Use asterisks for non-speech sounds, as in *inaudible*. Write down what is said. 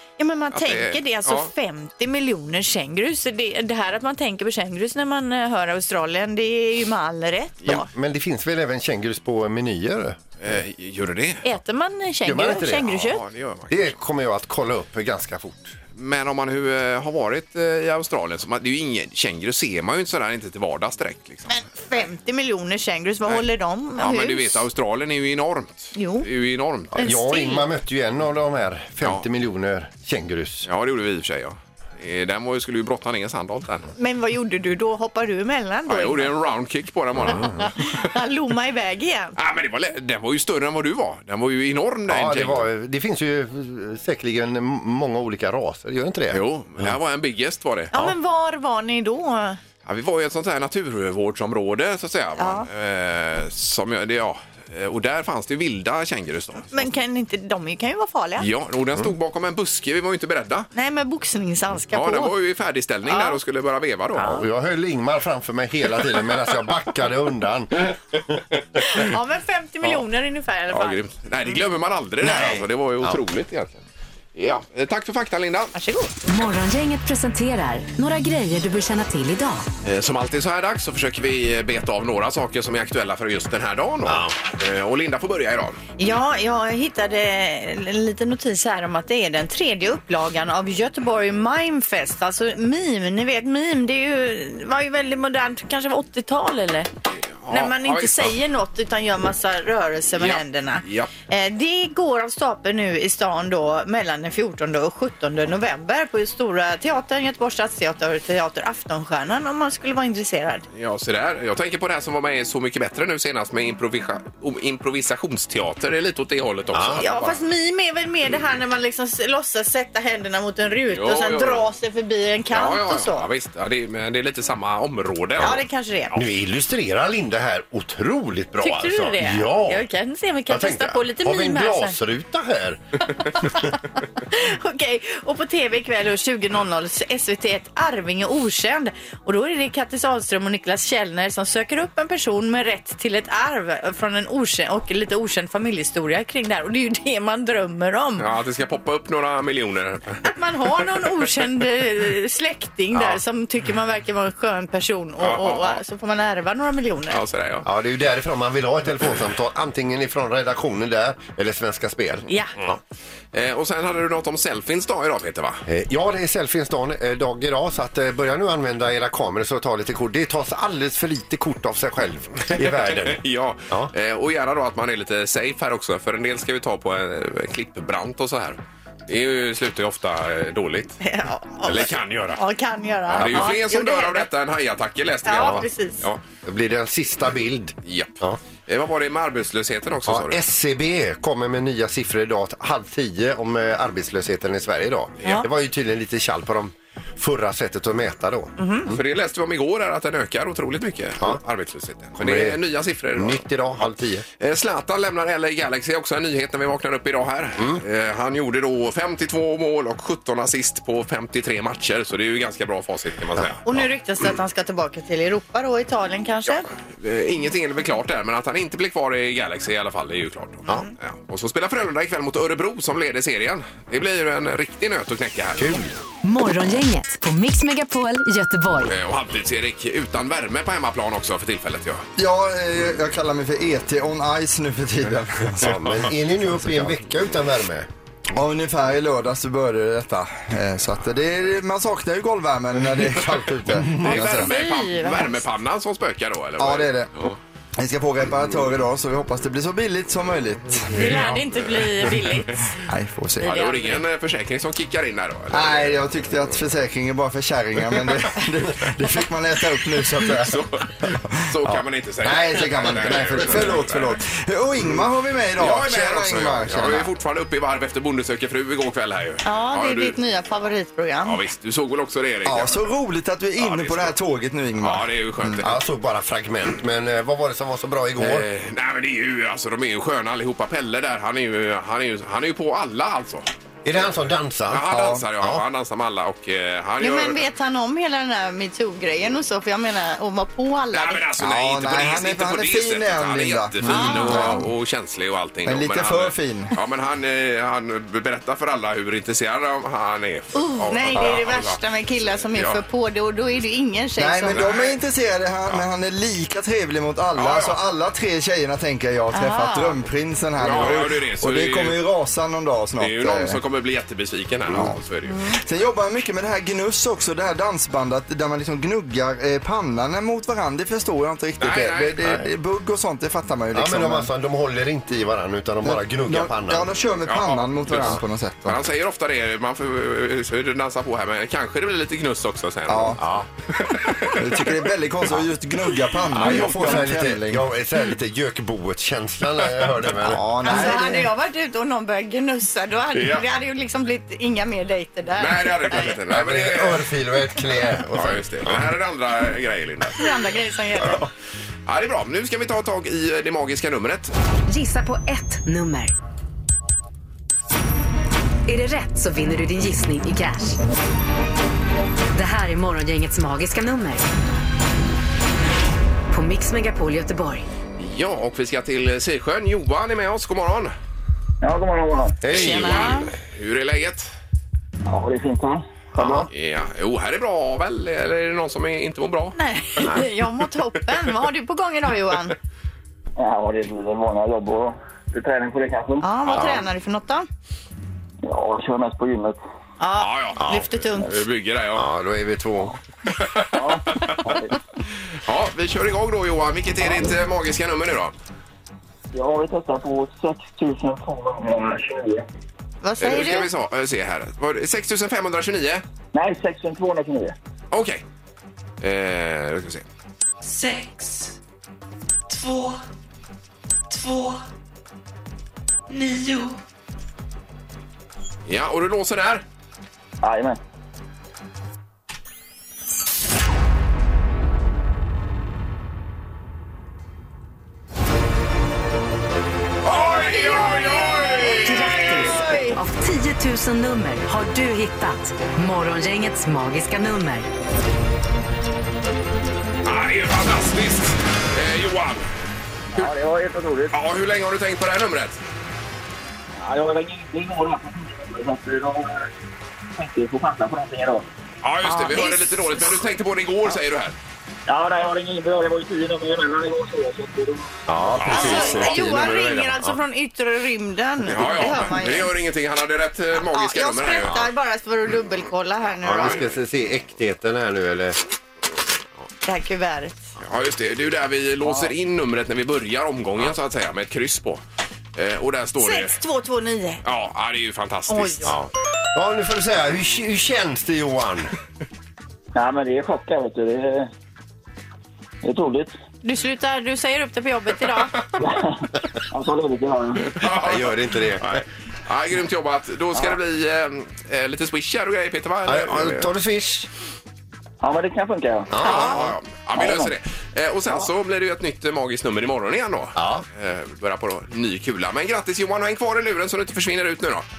Ja, men man Att det- tänker det, alltså ja. 50 miljoner kängurus. Det, det här att man tänker på kängurus när man eh, hör Australien, det är ju med all rätt då. Men det finns väl även kängurus på menyer? Eh, gör det det? Äter man Gör man inte känguru, det? kängurukött? Ja, det gör man. Det kommer jag att kolla upp ganska fort. Men om man nu eh, har varit eh, i Australien, så man, det är ju ingen, känguru ser man ju inte sådär, inte till vardags direkt. Liksom. Men 50 miljoner kängurus, vad Nej. håller de? ja, hus? men du vet, Australien är ju enormt. Jo. Det är ju enormt. Men Jag och still. Ingmar mötte ju en av de här 50 Ja. miljoner kängurus. Ja, det gjorde vi i och för sig. Ja. Eh, Den var, ju- skulle ju brotta ner Sandholt där. Men vad gjorde du då? Hoppade du emellan då? Ja, jag gjorde Ingmar? en roundkick på den bara. Han lommade iväg igen. Ah, men det var, lä- den var ju större än vad du var. Den var ju enorm den Ja, det, kängurun. var, det finns ju eh, säkerligen m- många olika raser, gör det inte det? Jo, det här var en biggest var det. Ja, men var var ni då? Ja, vi var ju ett sånt här naturvårdsområde så att säga. va? Eh, som, jag- det, ja. Eh, Och där fanns det vilda kängurus då. Men kan inte, de kan ju vara farliga. Ja, och den stod bakom en buske, vi var ju inte beredda. Nej, med boxningshandskar Ja, på. den var ju i färdigställning där och skulle börja veva då. Och jag höll Ingmar framför mig hela tiden medan jag backade undan. ja, men 50 miljoner ungefär i alla Ja, fall. grymt. Nej, det glömmer man aldrig där alltså. Det var ju otroligt egentligen. Ja, eh, tack för fakta Linda. Varsågod. Morgongänget presenterar några grejer du bör känna till idag. Eh, Som alltid så här dags så försöker vi eh, beta av några saker som är aktuella för just den här dagen. då. Eh, Och Linda får börja idag. Ja, jag hittade en liten notis här om att det är den tredje upplagan av Göteborg Mimefest. Alltså meme, ni vet meme, det är ju, var ju väldigt modernt, kanske var 80-tal eller? när man ja, inte visst. säger något utan gör massa rörelser med Ja, händerna. ja. Eh, Det går av stapeln nu i stan då mellan den 14 och 17 november på Stora Teatern, Göteborgs Stadsteater och Teater Aftonstjärnan om man skulle vara intresserad. Ja, så där. Jag tänker på det här som var med i Så mycket bättre nu senast med improvisa- om- improvisationsteater. Det är lite åt det hållet också. Ja, fast mim är väl mer det här när man liksom s- låtsas sätta händerna mot en ruta Jo, och sen jo, jo. dra sig förbi en kant ja, ja, och så. Ja, Ja, visst. Ja, det, är, men det är lite samma område. det kanske det är. Nu illustrerar Linda här otroligt bra Tyckte alltså. du det? Ja. Jag kan se om vi kan Jag testa på lite har vi en meme här sen. glasruta här? *laughs* Okej, och på tv ikväll då 20.00 så SVT1 Arvinge okänd. Och då är det Kattis Ahlström och Niklas Källner som söker upp en person med rätt till ett arv från en okänd och lite okänd familjehistoria kring det här. Och det är ju det man drömmer om. Ja, att det ska poppa upp några miljoner. Att man har någon okänd eh, släkting där som tycker man verkar vara en skön person och, Ja, ja, och, och ja. så får man ärva några miljoner. Ja, så där, ja. Ja, det är ju därifrån man vill ha ett telefonsamtal. Antingen ifrån redaktionen där eller Svenska Spel. Ja. Eh, och sen hade du något om selfiens dag idag, Peter, va? Eh, Ja, det är selfiens dag, eh, dag idag så att eh, börja nu använda era kameror så ta lite kort. Det tas alldeles för lite kort av sig själv i världen. Ja, Ja. Eh, och gärna då att man är lite safe här också. För en del ska vi ta på en klippbrant och så här. Det är ju, slutar ju ofta eh, dåligt. Ja, Eller kan göra. Ja, kan göra. Det är ju Ja, fler som jo, det dör är av det. detta än hajattacker läste vi. Ja, va? precis. Ja, Det blir den sista bild. japp. Ja. Eh, Vad var det med arbetslösheten också? Ja, sa du? SCB kommer med nya siffror idag, halv tio, om eh, arbetslösheten i Sverige idag. Det var ju tydligen lite tjall på dem förra sättet att mäta då. Mm. För det läste vi om igår här, att den ökar otroligt mycket, Ja. arbetslösheten. Men Kommer det det- är nya siffror idag. Nytt idag, halv tio. Eh, Zlatan lämnar LA Galaxy, också en nyhet när vi vaknar upp idag här. Mm. Eh, Han gjorde då 52 mål och 17 assist på 53 matcher, så det är ju ganska bra facit kan man säga. Och nu ryktas det att han ska tillbaka till Europa då, Italien kanske? Eh, Ingenting är väl klart där, men att han inte blir kvar i Galaxy i alla fall, det är ju klart. Ja. Och så spelar Frölunda ikväll mot Örebro som leder serien. Det blir ju en riktig nöt att knäcka här. Kul! Morgongänget på Mix Megapol Göteborg. Eh, Och halvtids-Erik utan värme på hemmaplan också för tillfället. Ja. Ja, eh, jag kallar mig för ET on ice nu för tiden. Ja, men är ni nu uppe i en vecka utan värme? Ja, ungefär i lördags så började detta. Eh, Så att det är, man saknar ju golvvärmen när det är kallt ute. Det är Fy, värmepan- vad värmepannan som spökar då, eller? vad Ja, det är det. Ja. Vi ska fråga reparatörer idag så vi hoppas det blir så billigt som möjligt. Det lär inte bli billigt. Nej, får se. Ja, då är det ingen eh, försäkring som kickar in här då? Eller? Nej, jag tyckte att försäkringen bara för kärringar men det, det, det fick man äta upp nu så att säga. Så, så kan man inte säga. Nej, så kan man inte. Nej, för, förlåt, förlåt. Och Ingmar har vi med idag. Jag är med här Tjena, också. Ingmar. ja. Jag är fortfarande uppe i varv efter Bonde söker fru igår kväll här ju. Ja, det är du, ditt nya favoritprogram. Ja, visst. Du såg väl också det, Erik? Ja, så Mm, roligt att du är Ja, det inne är på det här så. tåget nu Ingmar. Ja, det är ju skönt. det. Jag såg Alltså, bara fragment, men eh, vad var det som var så bra igår? Eh, nej men det är ju, alltså de är ju sköna allihopa. Pelle där, han är ju, han är ju, han är ju på alla alltså. Är det han som dansar? Ja, han dansar ja, han dansar med alla och eh, han Jo, gör... men vet han om hela den här metoo-grejen och så? För jag menar, att vara på alla. Nej men alltså nej, Ja, inte på nej, det, han är- inte på han är det fin sättet. igen, Han är Linda. jättefin och, och känslig och allting. Men då. lite han, för fin. Ja men han, eh, han berättar för alla hur intresserad av- han är. Uh, av- nej, det är det av- värsta med killar som är Ja. för på det och då är det ingen tjej Nej, som... men de är intresserade, han, men han är lika trevlig mot alla. Ja, ja. Så alla tre tjejerna tänker jag har träffat drömprinsen här Ja, nu. ja, det är det. Så Och det är det ju- kommer ju rasa någon dag snart. eh. Det är ju någon som kommer bli jättebesviken här. Ja. Så är det ju. Sen jobbar jag mycket med det här gnuss också, det här dansbandet där man liksom gnuggar eh, pannan mot varandra. Det förstår jag inte riktigt. Nej, det, nej, det, det, det är bugg och sånt, det fattar man ju Ja, liksom. men de, alltså, de håller inte i varandra utan de bara gnuggar de, Ja, pannan. de kör med Ja, pannan mot precis. varandra på något sätt. Men han säger ofta det, man får dansa på här men kanske det blir lite gnuss också sen. Ja. Ja. Jag tycker det är väldigt konstigt att just gnugga pannan. Ja, jag får så här lite, Tävling. jag, så här lite gökboet-känsla när jag hör det. Men... Ja, nej, Alltså, det- hade jag varit ute och någon började gnussa, då hade Ja. det hade ju liksom blivit inga mer dejter där. Nej det hade det kanske inte. Nej, Nej, men det är en det... örfil och ett knä. Och så. Ja just det. Men här är det andra grejer Linda. Det är andra grejer som gäller. Ja det är bra. Nu ska vi ta tag i det magiska numret. Gissa på ett nummer. Är det rätt så vinner du din gissning i cash. Det här är Morgongängets magiska nummer. På Mix Megapol Göteborg. Ja och vi ska till Sisjön. Johan är med oss. God morgon. Ja, god morgon, god morgon. Hej! Johan. Hur är läget? Ja, det är fint va? Ja. Ja, jo här är bra väl? Eller är det någon som är- inte mår bra? Nej, *laughs* jag mår toppen. Vad har du på gång idag Johan? ja, det blir väl vanliga jobb och lite träning på det kanske. Ja, vad tränar du för något då? Ja, jag kör mest på gymmet. Ja, Ja, ja. lyfter tungt. Vi bygger där ja. Ja, då är vi två. *laughs* Ja, vi vi kör igång då Johan. Vilket är ditt eh, magiska nummer nu då? Jag vill testa på 6229. Vad Eh, säger ska du? vi sa- eh, se här. Var det 6529? Nej, 6229. Okej. Eh, då ska vi se. Sex, två, två, nio. Ja, och du låser där. Jajamän. Oj, oj, oj! Grattis! Av 10 000 nummer har du hittat Morgongängets magiska nummer. Ja, det är ju fantastiskt! Eh, Johan, Ja, det var helt otroligt. ja, hur länge har du tänkt på det här numret? Ja, jag var länge ute igår. här på- Så att eh, de tänkte få chansa på någonting idag. Ja, just det. Vi det hörde är lite dåligt, men du tänkte på det igår säger du här. Ja, nej, jag har ingen inbörd. Det var ju tio nummer emellan igår. Så, så att eh, det var... Ja, precis. Alltså, Tio Johan nummer ringer redan. alltså från yttre rymden. Ja, det ja, hör man men det ju. gör ingenting. Han hade rätt eh, Ja, magiska jag nummer här ju. sprättar bara för att dubbelkolla här nu Ja, då. vi ska se- se äktheten här nu eller? Det här kuvertet. Ja, just det. Det är ju där vi låser in numret när vi börjar omgången så att säga med ett kryss på. Eh, och där står det... 6229. Ja, ja, det är ju fantastiskt. Oj, ja. Ja, nu får du säga. Hur, hur känns det Johan? Nej, men det är chock här, vet du. Det är, det är otroligt. Du slutar, du säger upp dig på jobbet idag. Jag tar ledigt idag. Nej, gör inte det. Nej. Ja, grymt jobbat. Då ska det bli eh, eh, lite swishar och grejer, Peter, va? Ja, Eller- ja, Tar du swish? Ja, men det kan funka. Ja. Ja, ja, ja. ja, vi löser det. Eh, Och sen så blir det ju ett nytt eh, magiskt nummer imorgon igen då. Ja. Eh, Börjar på då, ny kula. Men grattis Johan, häng kvar i luren så du inte försvinner ut nu då.